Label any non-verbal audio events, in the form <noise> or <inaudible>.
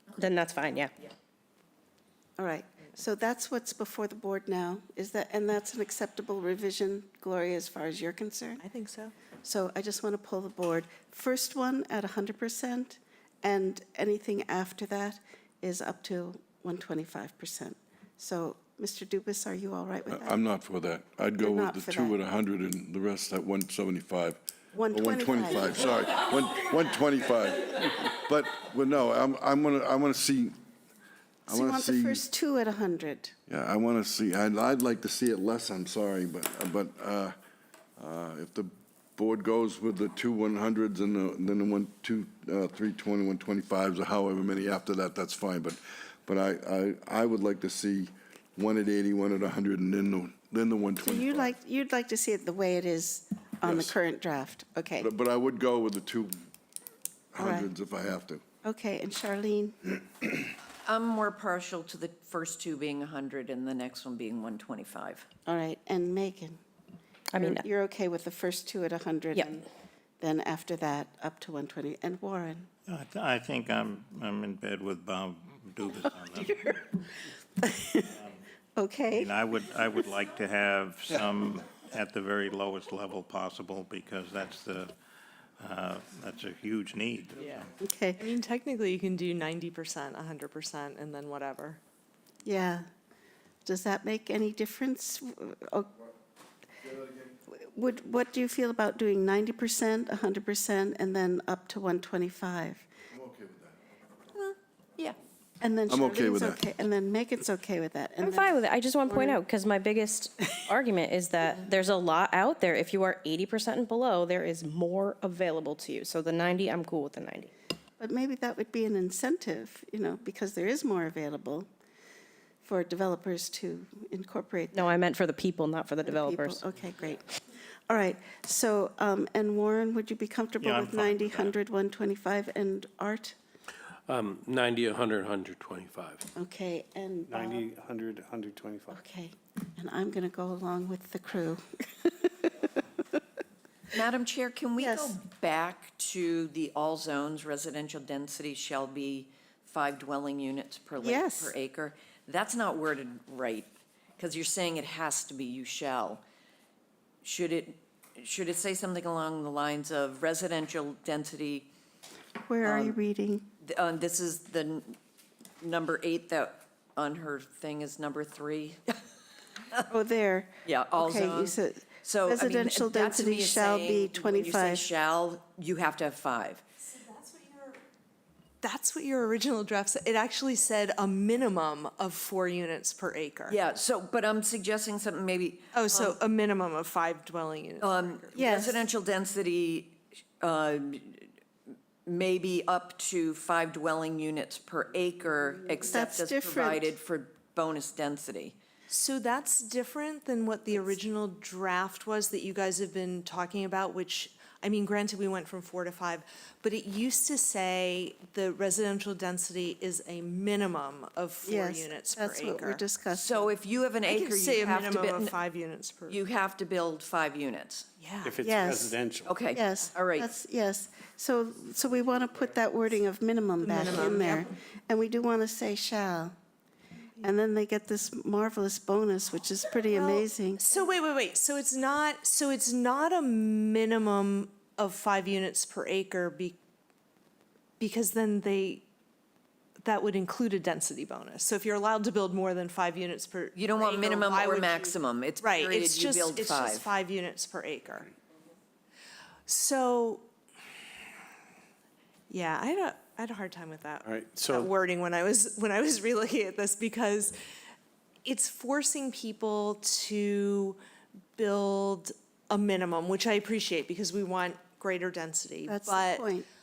then that's fine, yeah. All right, so that's what's before the board now, is that, and that's an acceptable revision, Gloria, as far as you're concerned? I think so. So I just want to pull the board. First one at 100%, and anything after that is up to 125%. So, Mr. Dubus, are you all right with that? I'm not for that. I'd go You're with not for the two that. at 100 and the rest at 175. Or 125. 125, sorry, One- 125. But, well, no, I'm, I'm gonna, I want to see, I So you want want the to see, first two at 100? yeah, I want to see, I'd, I'd like to see it less, I'm sorry, but, but uh, uh, if the board goes with the two 100s and the- then the one, two, uh, 320, 125s, or however many after that, that's fine, but, but I, I, I would like to see one at 80, one at 100, and then the, then the So you 125. like, you'd like to see it the way it is on the Yes. current draft? Okay, But but I would go with the two All right. hundreds if I have to. okay, and Charlene? I'm more partial to the first two being 100 and the next one being 125. All right, and Megan? I mean, You're- You're okay with the first two at 100? Yep. and Then after that, up to 120. And Warren? I th- I think I'm, I'm in bed with Bob Dubus on this. Okay, And I would, I would like to have some at the very lowest level possible because that's the, uh, that's a huge need. okay, I mean, technically, you can do 90%, 100%, and then whatever. yeah. Does that make any difference? O- Would, what do you feel about doing 90%, 100%, and then up to 125? Uh, Yeah. And then I'm okay Charlene's with that. okay, and then Megan's okay with that? and I'm then- fine with it. I just want to point out, because my <laughs> biggest argument is that there's a lot out there. If you are 80% and below, there is more available to you. So the 90, I'm cool with the 90. But maybe that would be an incentive, you know, because there is more available for developers to incorporate No, I meant for the people, not for the the people. developers. Okay, great. All right, so, um, and Warren, would you be comfortable Yeah, I'm with fine with 90, that. 100, 125, and Art? 90, 100, 125. Okay, and Bob? 90, 100, 125. Okay, and I'm going to go along with the crew. Madam Chair, can we go Yes. back to the all zones residential density shall be five dwelling units per la- Yes. per acre? That's not worded right, because you're saying it has to be, you shall. Should it, should it say something along the lines of residential density Where are you reading? <laughs> Th- uh, This is the n- number eight that on her thing is number <laughs> three. Oh, there. Yeah, all Okay, you zones. said So, I mean, residential that to me density is shall be saying, When you say 25. shall, you have to have five. That's what your original draft said. It actually said a minimum of four units per acre. Yeah, so, but I'm suggesting something maybe, Oh, so a minimum of five dwelling units. um, Yes. residential density, uh, maybe up to five dwelling units per acre, except Mm-hmm. That's as different. provided for bonus density. So that's different than what the original draft was that you guys have been talking about, which, I mean, granted, we went from four to five, but it used to say the residential density is a minimum of four Yes, units per acre. that's what we're discussing. So if you have an I acre, can say you a have to, minimum of bu- five units per. you have to build five units. Yeah. If it's Yes. residential. Okay. Yes. All right. that's- Yes. So, so we want to put that wording of minimum back in there. And we do want to say shall. And then they get this marvelous bonus, which is pretty Well, amazing. So wait, wait, wait. So it's not, so it's not a minimum of five units per acre be, because then they, that would include a density bonus. So if you're allowed to build more than five units per. You don't per want acre, minimum why or would you- maximum. It's Right, period, it's you just, build it's just five. five units per acre. So, yeah, I had a, I had a hard time with that. All right, that so- Wording when I was, when I was <laughs> relooking at this because it's forcing people to build a minimum, which I appreciate because we want greater density. That's the but point.